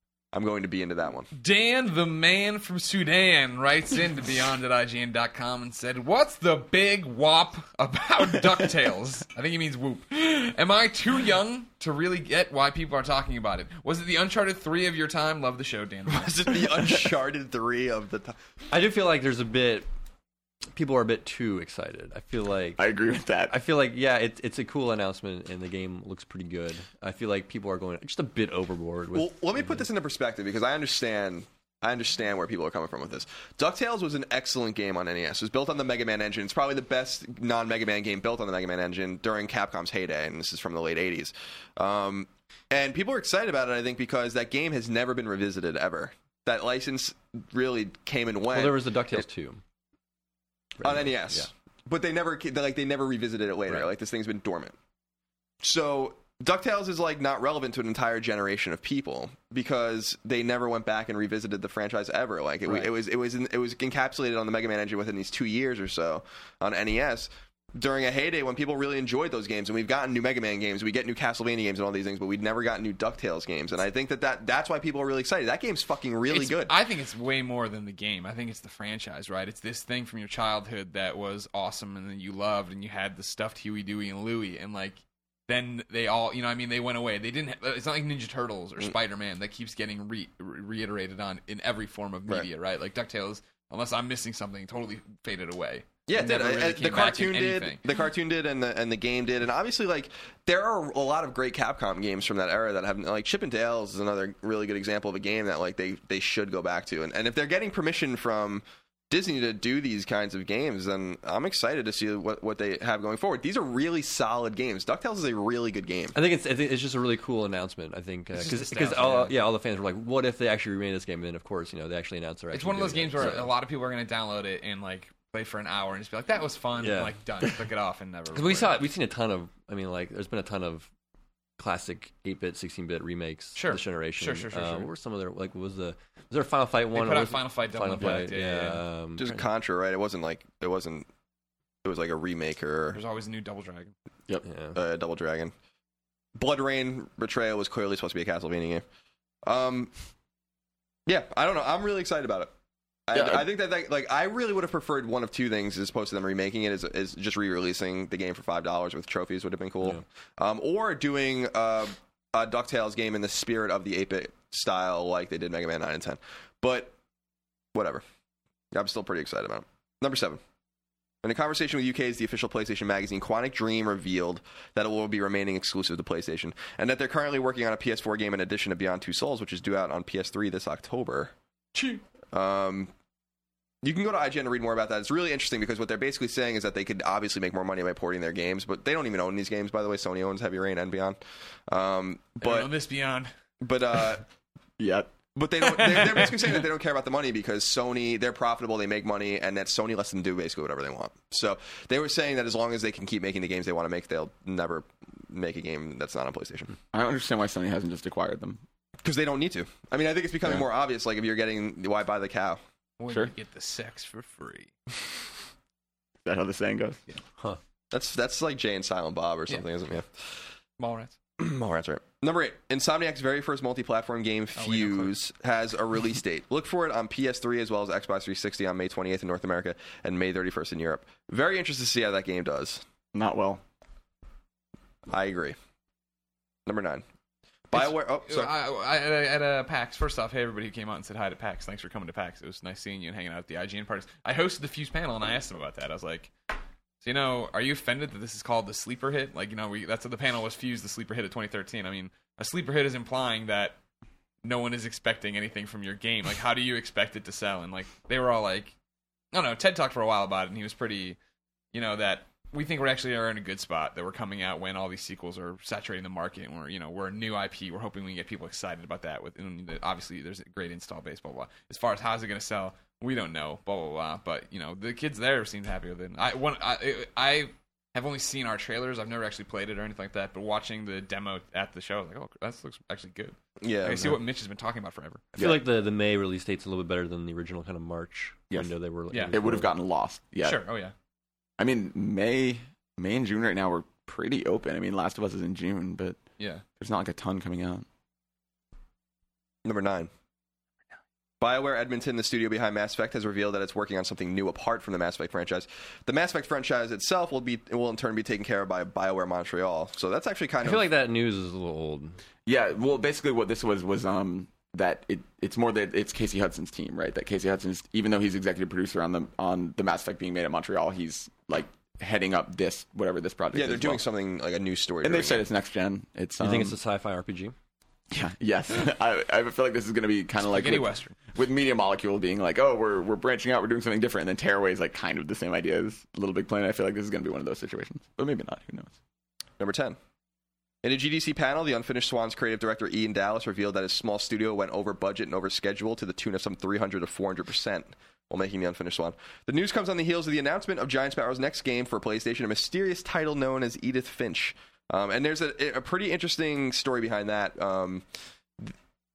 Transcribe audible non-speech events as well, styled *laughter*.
I'm going to be into that one. Dan, the man from Sudan, writes in to Beyond at IGN.com and said, What's the big whop about *laughs* DuckTales? I think he means whoop. Am I too young to really get why people are talking about it? Was it the Uncharted 3 of your time? Love the show, Dan. Is it the Uncharted 3 of the time? I do feel like there's a bit. People are a bit too excited. I feel like. I agree with that. I feel like yeah, it's it's a cool announcement and the game looks pretty good. I feel like people are going just a bit overboard with Well, let me put this into perspective because I understand. I- I understand where people are coming from with this. DuckTales was an excellent game on NES. It was built on the Mega Man engine. It's probably the best non Mega Man game built on the Mega Man engine during Capcom's heyday, and this is from the late 80s. Um, and people are excited about it, I think, because that game has never been revisited ever. That license really came and went Well, there was the Ducktales two on NES. But they never they, like they never revisited it later. Right. Like this thing's been dormant. So DuckTales is like not relevant to an entire generation of people because they never went back and revisited the franchise ever. Like it, Right. it was it was in, it was encapsulated on the Mega Man engine within these 2 years or so on NES during a heyday when people really enjoyed those games and we've gotten new Mega Man games, we get new Castlevania games and all these things, but we'd never gotten new DuckTales games. And I think that, that that's why people are really excited. That game's fucking really It's- good. I think it's way more than the game. I think it's the franchise, right? It's this thing from your childhood that was awesome and that you loved, and you had the stuffed Huey, Dewey, and Louie, and like then they all, you know, what I mean, they went away. They didn't. ha- It's not like Ninja Turtles or Spider Man that keeps getting re- re- reiterated on in every form of Right. media, right? Like Ducktales. Unless I'm missing something, totally faded away. It Yeah, it did. never Uh, really uh, came the back in cartoon did. anything. The cartoon did, and the and the game did, and obviously, like there are a lot of great Capcom games from that era that have like Chip and Dale's is another really good example of a game that like they they should go back to, and and if they're getting permission from. Disney to do these kinds of games, then I'm excited to see what, what they have going forward. These are really solid games. DuckTales is a really good game. I think it's I think it's just a really cool announcement. I think It's because just because nostalgia, all yeah all the fans were like, what if they actually remade this game? And then of course you know they actually announced they're It's actually one of those doing games it. where So- a lot of people are going to download it and like play for an hour and just be like, "That was fun," Yeah. and like done, click it off, and never. 'Cause we play it. saw it. We've seen a ton of. I mean, like, there's been a ton of classic 8-bit, 16-bit remakes. Sure. This generation. Sure, sure, sure, Uh, sure. What were some of their like? What was the was there a Final Fight one? put or out was it- Final Fight Double Final Impact, Fight. yeah, yeah, yeah. Um, Just trying- Contra, right? It wasn't like it wasn't. It was like a remake or There's always a new Double Dragon. yeah. uh, Double Dragon. Blood Rain Betrayal was clearly supposed to be a Castlevania game. Um, yeah, I don't know. I'm really excited about it. I, Yeah. I think that, that like I really would have preferred one of two things as opposed to them remaking it is is just re-releasing the game for five dollars with trophies would have been cool, um, or doing uh, a Ducktales game in the spirit of the 8-bit style like they did Mega Man Nine and Ten. But whatever, I'm still pretty excited about it. Number seven. In a conversation with UK's the official PlayStation magazine, Quantic Dream revealed that it will be remaining exclusive to PlayStation, and that they're currently working on a PS4 game in addition to Beyond Two Souls, which is due out on PS3 this October. Um, you can go to IGN to read more about that. It's really interesting because what they're basically saying is that they could obviously make more money by porting their games, but they don't even own these games. By the way, Sony owns Heavy Rain and Beyond, um, But on but this beyond, but uh, Yeah. but they don't. They're, *laughs* they're basically saying that they don't care about the money because Sony, they're profitable, they make money, and that Sony lets them do basically whatever they want. So they were saying that as long as they can keep making the games they want to make, they'll never make a game that's not on PlayStation I don't understand why Sony hasn't just acquired them. because they don't need to. I mean, I think it's becoming Yeah. more obvious. Like if you're getting, why buy the cow? when Sure. you get the sex for free. Is that how the saying goes? That's that's like Jay and Silent Bob or something, isn't it? Mallrats. Yeah. *clears throat* All right, that's right. Number eight, Insomniac's very first multi-platform game, Oh, we know Clue. Fuse, has a release *laughs* date. Look for it on PS3 as well as Xbox 360 on May 28th in North America and May 31st in Europe. Very interested to see how that game does. Not well. I agree. Number nine. Bioware. Oh, So sorry. I, I, at, a, at a PAX, first off, hey everybody who came out and said hi to PAX, thanks for coming to PAX. It was nice seeing you and hanging out at the IGN parties. I hosted the Fuse panel and I asked them about that. I was like, so you know, are you offended that this is called the sleeper hit? Like, you know, we, that's what the panel was Fuse, the sleeper hit of 2013. I mean, a sleeper hit is implying that no one is expecting anything from your game. Like, how do you expect it to sell? And like, they were all like, I don't know. Ted talked for a while about it and he was pretty you know that we think we're actually are in a good spot that we're coming out when all these sequels are saturating the market and we're you know we're a new IP we're hoping we can get people excited about that with and obviously there's a great install base blah blah, blah. as far as how's it going to sell we don't know blah blah blah but you know the kids there seemed happy with it I one I I have only seen our trailers I've never actually played it or anything like that but watching the demo at the show I was like oh that looks actually good yeah. I can see what Mitch has been talking about forever I feel like the, the May release date's a little bit better than the original kind of March Yes. window they were. Yeah. aiming It would have for. gotten lost. Yeah. sure oh yeah I mean, May, May and June right now were pretty open. I mean, Last of Us is in June, but yeah there's not like a ton coming out. Number nine. BioWare Edmonton, the studio behind Mass Effect, has revealed that it's working on something new apart from the Mass Effect franchise. The Mass Effect franchise itself will be will in turn be taken care of by BioWare Montreal. So that's actually I kind of feel like that news is a little old. Yeah, well, basically, what this was was um that it it's more that it's Casey Hudson's team, right? That Casey Hudson is even though he's executive producer on the on the Mass Effect being made at Montreal, he's like heading up this whatever this project. yeah, they're is doing well. something like a new story. and they driven. said it's next gen. It's You um, think it's a sci-fi RPG? Yeah. *laughs* Yes. I, I feel like this is going to be kind of like Spaghetti with- Western. with Media Molecule being like, oh, we're we're branching out, we're doing something different, and then Tearaway is like kind of the same idea as Little Big Planet. I feel like this is going to be one of those situations, but maybe not. Who knows? Number 10. In a GDC panel, the Unfinished Swans creative director Ian Dallas revealed that his small studio went over budget and over schedule to the tune of some 300 to 400% while making The Unfinished Swan. The news comes on the heels of the announcement of Giant Sparrow's next game for PlayStation, a mysterious title known as Edith Finch. Um, and there's a, a pretty interesting story behind that. Um,